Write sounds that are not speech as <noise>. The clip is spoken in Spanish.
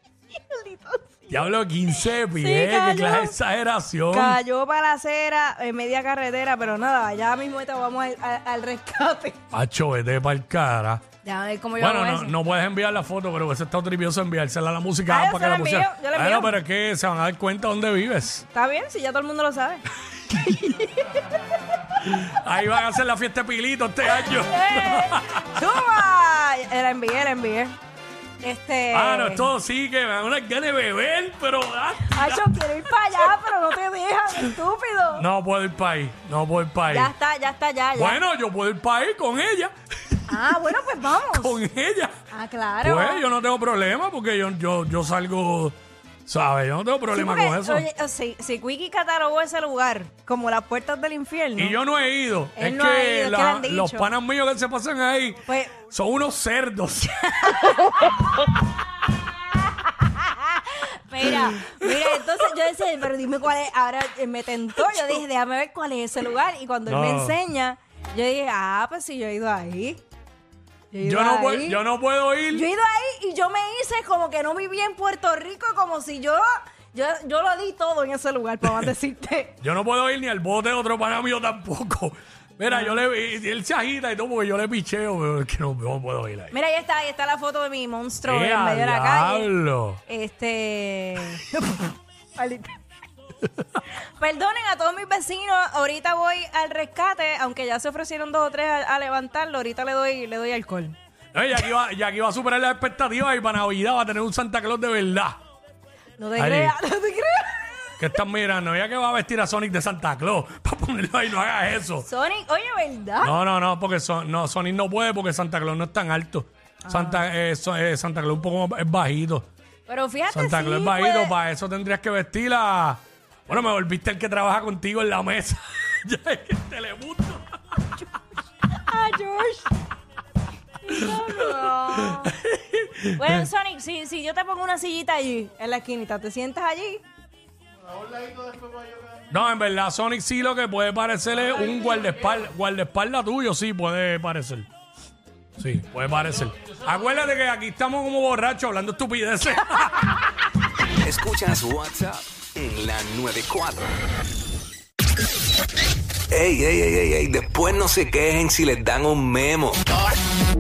Diablo, 15 pies. cayó. Qué clase de exageración. Cayó para la acera, en media carretera, pero nada, ya mismo te vamos al, al- al rescate. <laughs> Hacho, vete pa'l cara. Ya ver cómo yo Bueno, hago no, eso. no puedes enviar la foto, pero hubiese estado trivioso enviársela a la música Ah, app yo para se que la la música. envío, yo la Bueno, envío. pero es que se van a dar cuenta dónde vives. Está bien, si ya todo el mundo <laughs> lo sabe. Ahí van a hacer la fiesta de Pilito este <laughs> año. ¡Eh! ¡Suma! Eh, La envié, la envié. Este. <laughs> Ah, no, esto sí que me dan unas ganas de beber, pero. ah, Acho, quiero ir para allá, pero no te dejan, estúpido. No puedo ir para ahí, no puedo ir para ahí. Ya está, ya está, ya, ya. Bueno, yo puedo ir para ahí con ella, <laughs> Ah, bueno, pues vamos. con ella. Ah, claro. Pues yo no tengo problema porque yo, yo, yo salgo, ¿sabes? Yo no tengo Sí, problema porque, con eso. oye, oh, sí, si Quickie catalogó ese lugar como las puertas del infierno, y yo no he ido. es Él no que, ha ido, es que la- le han dicho. los panas míos que se pasan ahí pues son unos cerdos. Mira, mira, entonces yo decía, pero dime cuál es. Ahora eh, me tentó, yo dije, déjame ver cuál es ese lugar. Y cuando él me No. enseña, yo dije, ah, pues sí, yo he ido ahí. Yo, he ido yo, no ahí. puedo, yo no puedo ir. Yo he ido ahí y yo me hice como que no vivía en Puerto Rico, como si yo, yo, yo lo di todo en ese lugar, para más decirte. Yo no puedo ir ni al bote de otro pana mío tampoco. <laughs> Mira, yo le y él se agita y todo porque yo le picheo, pero es que no, no puedo ir ahí. Mira, ahí está, ahí está la foto de mi monstruo ¡Eh, en a medio de la calle. diablo! Este. <laughs> Maldita. Perdonen a todos mis vecinos. Ahorita voy al rescate, aunque ya se ofrecieron dos o tres a, a levantarlo. Ahorita le doy, le doy alcohol. Oye, aquí va, y aquí va a superar las expectativas y para Navidad va a tener un Santa Claus de verdad. No te Ari. creas, <laughs> no te creas. Que están mirando, ya que va a vestir a Sonic de Santa Claus <laughs> para ponerlo ahí, no hagas eso. Sonic, oye, ¿verdad? No, no, no, porque son, no, Sonic no puede porque Santa Claus no es tan alto. Santa, Ah. eh, so- eh, Santa Claus un poco más- es bajito. Pero fíjate Santa sí, pues. Claus es bajito, puede- para eso tendrías que vestirla. Bueno, me volviste el que trabaja contigo en la mesa. <laughs> ya en Telemundo. Ah, <laughs> George. No. bueno, Sonic, si, si yo te pongo una sillita allí, en la esquinita, ¿te sientas allí? No, en verdad, Sonic sí lo que puede parecer es un guardaespaldas. Guardaespaldas tuyo, sí, puede parecer. Sí, puede parecer. Acuérdate que aquí estamos como borrachos hablando estupideces. Escuchas WhatsApp en la 94. Ey, ey, ey, ey, ey, después no se quejen si les dan un memo.